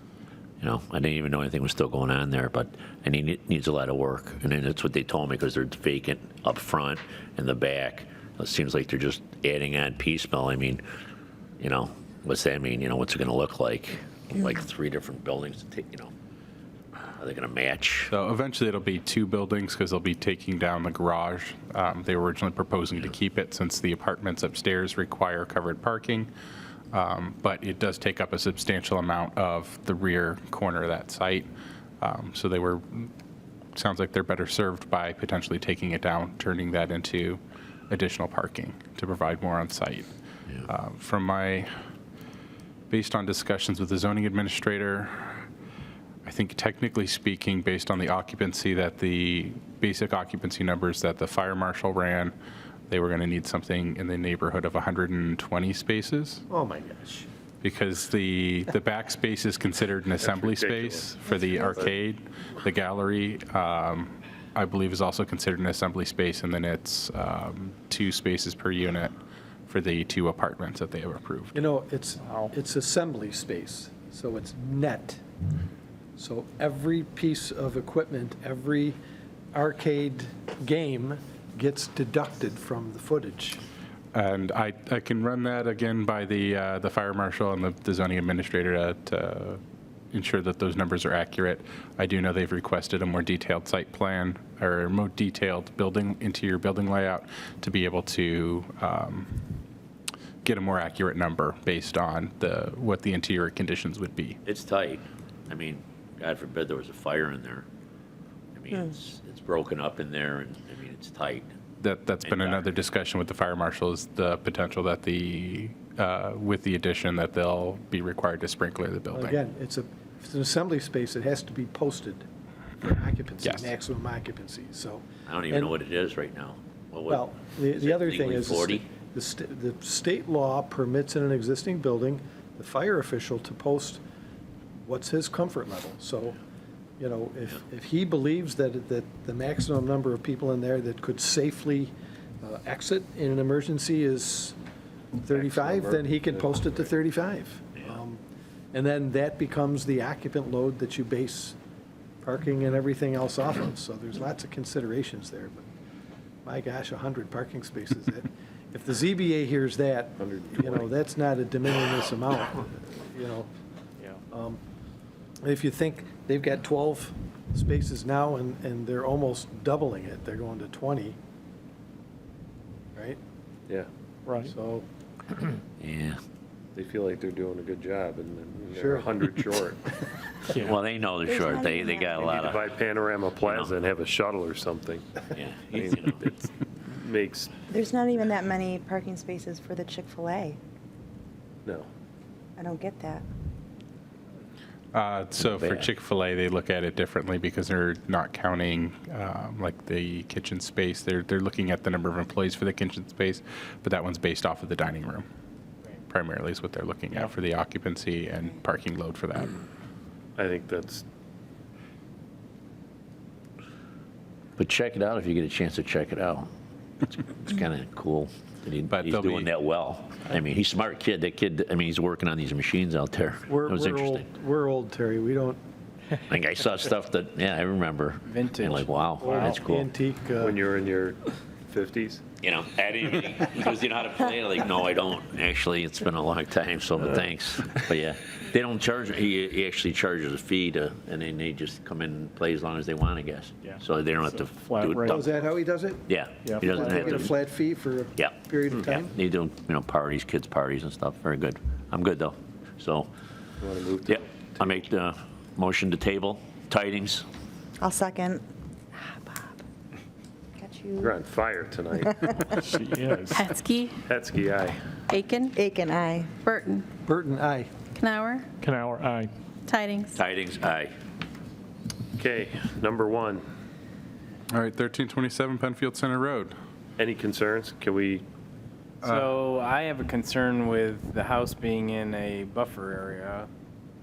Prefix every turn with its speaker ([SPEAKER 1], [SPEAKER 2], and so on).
[SPEAKER 1] you know, I didn't even know anything was still going on there, but, and it need- needs a lot of work. And then that's what they told me because they're vacant up front and the back. It seems like they're just adding on piecemeal. I mean, you know, what's that mean? You know, what's it going to look like? Like three different buildings to take, you know, are they going to match?
[SPEAKER 2] So eventually it'll be two buildings because they'll be taking down the garage. Um, They were originally proposing to keep it since the apartments upstairs require covered parking. Um, But it does take up a substantial amount of the rear corner of that site. Um, So they were, sounds like they're better served by potentially taking it down, turning that into additional parking to provide more on site. Uh, From my, based on discussions with the zoning administrator, I think technically speaking, based on the occupancy that the basic occupancy numbers that the fire marshal ran, they were going to need something in the neighborhood of 120 spaces
[SPEAKER 3] Oh, my gosh.
[SPEAKER 2] because the, the back space is considered an assembly space for the arcade. The gallery, um, I believe, is also considered an assembly space, and then it's um, two spaces per unit for the two apartments that they have approved.
[SPEAKER 4] You know, it's, it's assembly space, so it's net. So every piece of equipment, every arcade game gets deducted from the footage.
[SPEAKER 2] And I, I can run that again by the, uh, the fire marshal and the- the zoning administrator to- to ensure that those numbers are accurate. I do know they've requested a more detailed site plan or a more detailed building, interior building layout to be able to um, get a more accurate number based on the, what the interior conditions would be.
[SPEAKER 1] It's tight. I mean, God forbid there was a fire in there. I mean, it's, it's broken up in there and, I mean, it's tight.
[SPEAKER 2] That, that's been
[SPEAKER 1] Exactly.
[SPEAKER 2] another discussion with the fire marshal is the potential that the, uh, with the addition that they'll be required to sprinkler the building.
[SPEAKER 4] Again, it's a, it's an assembly space, it has to be posted for occupancy,
[SPEAKER 2] Yes.
[SPEAKER 4] maximum occupancy, so.
[SPEAKER 1] I don't even know what it is right now. What would-
[SPEAKER 4] Well, the,
[SPEAKER 1] is
[SPEAKER 4] the
[SPEAKER 1] it
[SPEAKER 4] other thing
[SPEAKER 1] legally
[SPEAKER 4] is, the sta-
[SPEAKER 1] 40?
[SPEAKER 4] the, sta- the state law permits in an existing building, the fire official to post what's his comfort level. So, you know, if, if he believes that, that the maximum number of people in there that could safely uh, exit in an emergency is 35, then he can post it to 35. Um, And then that becomes the occupant load that you base parking and everything else off of. So there's lots of considerations there, but my gosh, 100 parking spaces. that- If the ZBA hears that, you know, that's not a de minimis amount, you know. Um, If you think they've got 12 spaces now and, and they're almost doubling it, they're going to 20, right?
[SPEAKER 5] Yeah,
[SPEAKER 3] Right.
[SPEAKER 4] So,
[SPEAKER 1] Yeah.
[SPEAKER 5] they feel like they're doing a good job and then
[SPEAKER 4] Sure.
[SPEAKER 5] they're 100 short.
[SPEAKER 1] Well, they know they're
[SPEAKER 6] There's
[SPEAKER 1] short.
[SPEAKER 6] not
[SPEAKER 1] They,
[SPEAKER 6] even
[SPEAKER 1] they got
[SPEAKER 6] that
[SPEAKER 1] a
[SPEAKER 5] Need
[SPEAKER 1] lot
[SPEAKER 5] to
[SPEAKER 1] of,
[SPEAKER 5] buy Panorama Plaza and have a shuttle or something.
[SPEAKER 1] yeah.
[SPEAKER 5] I
[SPEAKER 1] you
[SPEAKER 5] mean,
[SPEAKER 1] know.
[SPEAKER 5] it makes,
[SPEAKER 6] There's not even that many parking spaces for the Chick-fil-A.
[SPEAKER 5] no.
[SPEAKER 6] I don't get that.
[SPEAKER 2] Uh, So for
[SPEAKER 1] Bad.
[SPEAKER 2] Chick-fil-A, they look at it differently because they're not counting um, like the kitchen space. They're, they're looking at the number of employees for the kitchen space, but that one's based off of the dining room primarily is what they're looking at for the occupancy and parking load for that.
[SPEAKER 5] I think that's,
[SPEAKER 1] But check it out if you get a chance to check it out. It's kind of cool. that he-
[SPEAKER 2] But
[SPEAKER 1] He's
[SPEAKER 2] they'll
[SPEAKER 1] doing
[SPEAKER 2] be-
[SPEAKER 1] that well. I mean, he's a smart kid. That kid, I mean, he's working on these machines out there. It
[SPEAKER 4] we're,
[SPEAKER 1] was
[SPEAKER 4] we're old,
[SPEAKER 1] interesting.
[SPEAKER 4] we're old, Terry, we don't.
[SPEAKER 1] I think I saw stuff that, yeah, I remember.
[SPEAKER 3] Vintage.
[SPEAKER 1] And like, wow, that's cool.
[SPEAKER 4] Antique. uh,
[SPEAKER 5] when you're in your 50s.
[SPEAKER 1] You know, I didn't, because you know how to play it. Like, no, I don't. Actually, it's been a long time, so but thanks. But yeah, they don't charge, he, he actually charges a fee to, and then they just come in and play as long as they want, I guess.
[SPEAKER 3] Yeah.
[SPEAKER 1] So they don't have to
[SPEAKER 3] flat
[SPEAKER 1] do
[SPEAKER 3] rate.
[SPEAKER 1] it.
[SPEAKER 4] Oh, is
[SPEAKER 1] double.
[SPEAKER 4] that how he does it?
[SPEAKER 1] Yeah.
[SPEAKER 3] Yeah,
[SPEAKER 1] He doesn't have
[SPEAKER 4] Get a
[SPEAKER 1] to.
[SPEAKER 4] flat fee for a
[SPEAKER 1] Yeah. Mm.
[SPEAKER 4] period of
[SPEAKER 1] Yeah,
[SPEAKER 4] time?
[SPEAKER 1] they do, you know, parties, kids' parties and stuff. Very good. I'm good, though. So,
[SPEAKER 5] You want to move to
[SPEAKER 1] yeah, I make the motion to table tidings.
[SPEAKER 6] I'll second. Ah, Bob. Got
[SPEAKER 5] You're
[SPEAKER 6] you.
[SPEAKER 5] on fire tonight.
[SPEAKER 3] She is.
[SPEAKER 7] Hetzke,
[SPEAKER 5] Hetzke, aye.
[SPEAKER 7] Aiken,
[SPEAKER 6] Aiken, aye.
[SPEAKER 7] Burton,
[SPEAKER 4] Burton, aye.
[SPEAKER 7] Knauer,
[SPEAKER 3] Canower, aye.
[SPEAKER 7] Tidings.
[SPEAKER 1] Tidings, aye.
[SPEAKER 5] Okay, number one,
[SPEAKER 2] All right, 1327 Penfield Center Road.
[SPEAKER 5] any concerns? Can we,
[SPEAKER 8] So I have a concern with the house being in a buffer area